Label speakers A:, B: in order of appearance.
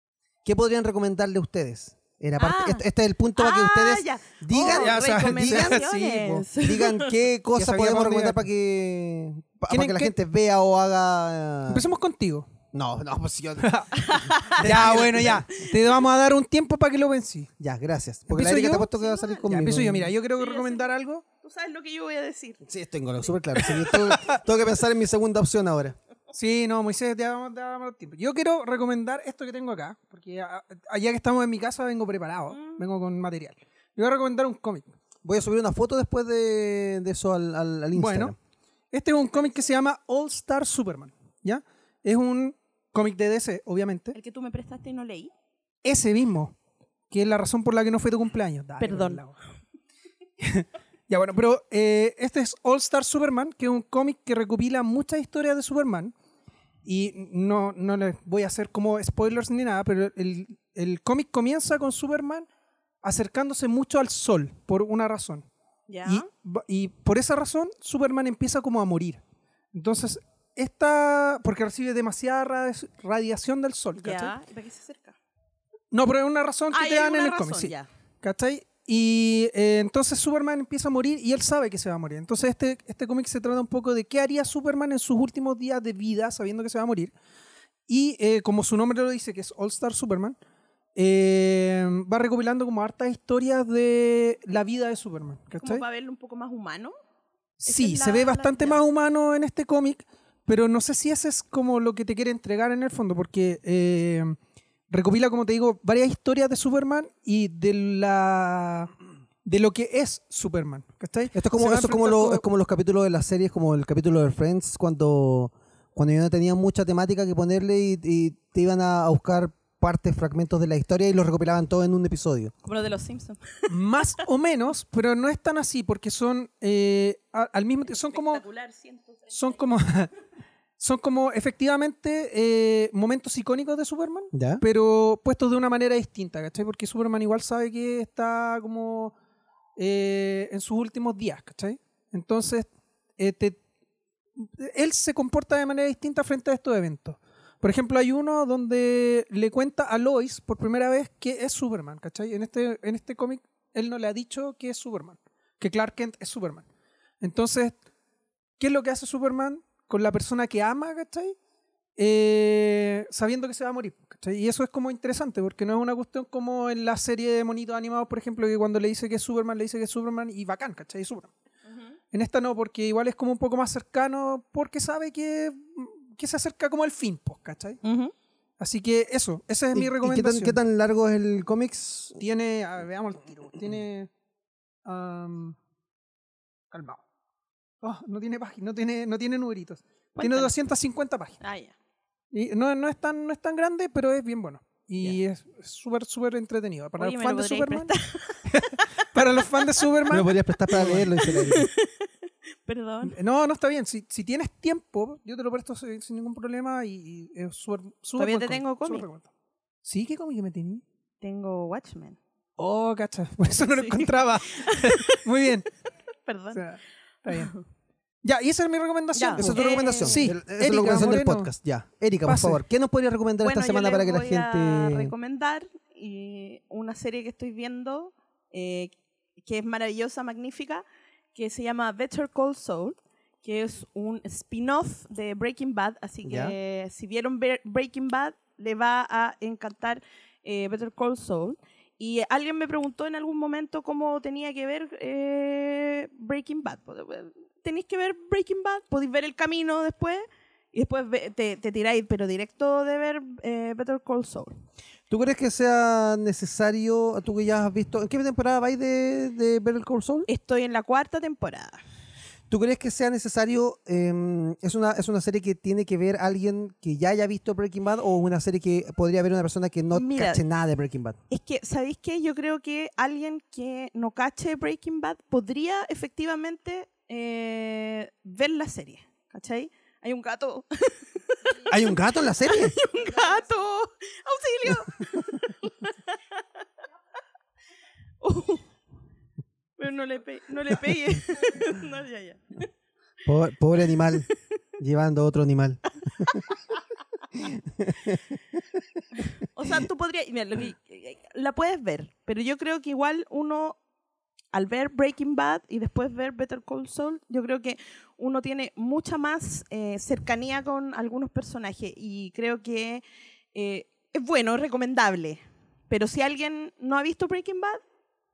A: ¿Qué podrían recomendarle ustedes? En la parte-
B: Ah.
A: este, este es el punto para que ustedes
B: ya.
A: digan-
C: Ah, Ya, o sea,
B: Oh, recomendaciones.
A: digan qué cosas
C: sabía
A: podemos
C: para dónde
A: recomendar
C: iba.
A: para que, pa-
C: ¿Quieren
A: para que la
C: que-
A: gente vea o haga. eh,
C: Empecemos contigo.
A: No, no, pues yo.
C: ya, bueno, ya. Te vamos a dar un tiempo para que lo pensé.
A: ya, gracias. Porque la
C: ¿Empiezo
A: Erika te
C: yo?
A: ha puesto que va a salir
B: dale.
A: conmigo.
C: Ya, empiezo yo. Mira, yo quiero
B: Sí, ya
C: recomendar algo.
B: Tú sabes lo que yo voy a decir.
A: Sí, estoy con lo súper claro. Sí, yo tengo, tengo que pensar en mi segunda opción ahora.
C: Sí, no, Moisés, te vamos te vamos a dar tiempo. Yo quiero recomendar esto que tengo acá, porque a- allá que estamos en mi casa vengo preparado,
B: Mm.
C: vengo con material. Yo voy a recomendar un cómic.
A: Voy a subir una foto después de, de eso al, al, al Instagram.
C: Bueno, este es un cómic que se llama All Star Superman, ¿ya? Es un cómic de DC, obviamente.
B: El que tú me prestaste y no leí.
C: Ese mismo, que es la razón por la que no fue tu cumpleaños. Dale,
B: Perdón.
C: por la- ya, bueno, pero eh, este es All Star Superman, que es un cómic que recopila muchas historias de Superman. Y no, no les voy a hacer como spoilers ni nada, pero el, el cómic comienza con Superman acercándose mucho al sol, por una razón.
B: Ya.
C: Y, va- y por esa razón, Superman empieza como a morir. Entonces, esta. Porque recibe demasiada radi- radiación del sol, ¿cachai?
B: ya. ¿Y para qué se acerca?
C: No, pero es una razón que
B: Ah, hay
C: te dan en
B: alguna
C: el cómic.
B: razón,
C: sí,
B: ya.
C: ¿Cachai? Y eh, entonces Superman empieza a morir y él sabe que se va a morir. Entonces este, este cómic se trata un poco de qué haría Superman en sus últimos días de vida sabiendo que se va a morir. Y eh, como su nombre lo dice, que es All Star Superman, eh, va recopilando como hartas historias de la vida de Superman.
B: Como
C: ¿Cachai?
B: para verlo un poco más humano. Esa
C: Sí,
B: es
C: se
B: la-
C: ve
B: la
C: bastante
B: idea.
C: más humano en este cómic, pero no sé si ese es como lo que te quiere entregar en el fondo, porque eh, recopila, como te digo, varias historias de Superman y de la de lo que es Superman, ¿cachai?
A: Esto es
C: Se
A: como,
C: va
A: eso es como,
C: enfrentando-
A: lo- es como los capítulos de las series, como el capítulo de Friends, cuando, cuando yo no tenía mucha temática que ponerle y, y te iban a a buscar partes, fragmentos de la historia y los recopilaban todo en un episodio.
B: Como lo de los Simpsons.
C: más o menos, pero no es tan así porque son eh, a- al mismo tiempo son como
B: Espectacular, 130.
C: son como son como efectivamente eh, momentos icónicos de Superman,
A: ¿Ya?
C: pero puestos de una manera distinta, ¿cachai? Porque Superman igual sabe que está como eh, en sus últimos días, ¿cachai? Entonces, eh, te- él se comporta de manera distinta frente a estos eventos. Por ejemplo, hay uno donde le cuenta a Lois por primera vez que es Superman, ¿cachai? En este, en este cómic él no le ha dicho que es Superman, que Clark Kent es Superman. Entonces, ¿qué es lo que hace Superman con la persona que ama, ¿cachai? Eh, sabiendo que se va a morir. ¿cachai? Y eso es como interesante, porque no es una cuestión como en la serie de monitos animados, por ejemplo, que cuando le dice que es Superman, le dice que es Superman y bacán, ¿cachai? Es Superman. En esta no, porque igual es como un poco más cercano, porque sabe que, mm, que se acerca como al fin, pues, ¿cachai? Así que eso, esa es
A: ¿Y-
C: mi
A: y qué tan-
C: recomendación.
A: ¿Qué tan, largo es el cómics?
C: Tiene, a ver, veamos el tiro, tiene... am, calmado. Oh, no tiene página, no tiene, no tiene numeritos. Tiene
B: Cuéntalo.
C: 250 páginas.
B: Ah, ya.
C: Y no, no, es tan, no es tan grande, pero es bien bueno. Y es es súper, súper entretenido. Para
B: Oye,
C: los
B: ¿me lo
C: fans de
B: podríais
C: Superman. para los fans de
A: Me lo
C: Superman.
A: podrías prestar para leerlo. dice la-
B: Perdón.
C: No, no está bien. Si, si tienes tiempo, yo te lo presto sin, sin ningún problema y, y es súper, súper
B: Todavía
C: buen
B: te
C: cómic,
B: tengo
C: súper
B: cómic.
C: recomendado. Sí, ¿qué cómic me tenía?
B: Tengo Watchmen.
C: Oh, cacha. Por eso no lo
B: Sí.
C: encontraba. Muy bien.
B: Perdón.
C: O sea, está bien. Ya, y esa es mi recomendación.
B: Ya.
A: Esa es tu
B: Eh,
A: recomendación.
C: sí,
A: El- esa es
C: Erika
A: la recomendación del
C: Moreno.
A: podcast. Ya. Erika, por
C: Pase.
A: favor, ¿qué nos podrías recomendar
B: bueno,
A: esta semana
B: yo
A: para
B: les
A: que la
B: voy a
A: gente.
B: recomendar eh, una serie que estoy viendo eh, que es maravillosa, magnífica, que se llama Better Call Saul, que es un spin-off de Breaking Bad, así que si vieron Bre- Breaking Bad le va a encantar eh, Better Call Saul. Y alguien me preguntó en algún momento cómo tenía que ver eh, Breaking Bad. eh, Tenéis que ver Breaking Bad, podéis ver el camino después y después ve- te, te tiráis, pero directo de ver eh, Better Call Saul.
A: ¿Tú crees que sea necesario, tú que ya has visto, ¿en qué temporada vais de, de Better Call Saul?
B: Estoy en la cuarta temporada.
A: ¿Tú crees que sea necesario, eh, es, una, es una serie que tiene que ver alguien que ya haya visto Breaking Bad o una serie que podría ver una persona que no
B: Mira.
A: cache nada de Breaking Bad?
B: Es que, ¿sabéis qué? Yo creo que alguien que no cache Breaking Bad podría efectivamente eh, ver la serie. ¿Cachai? Hay un gato.
A: ¿Hay un gato en la serie?
B: ¡Un gato! ¡Auxilio! Uh, pero no le, pe- no le pegue. no, ya, ya.
A: Pobre, pobre animal, llevando otro animal.
B: O sea, tú podrías. mira, lo que- eh, la puedes ver, pero yo creo que igual uno, al ver Breaking Bad y después ver Better Call Saul, yo creo que uno tiene mucha más eh, cercanía con algunos personajes y creo que eh, es bueno, es recomendable. Pero si alguien no ha visto Breaking Bad,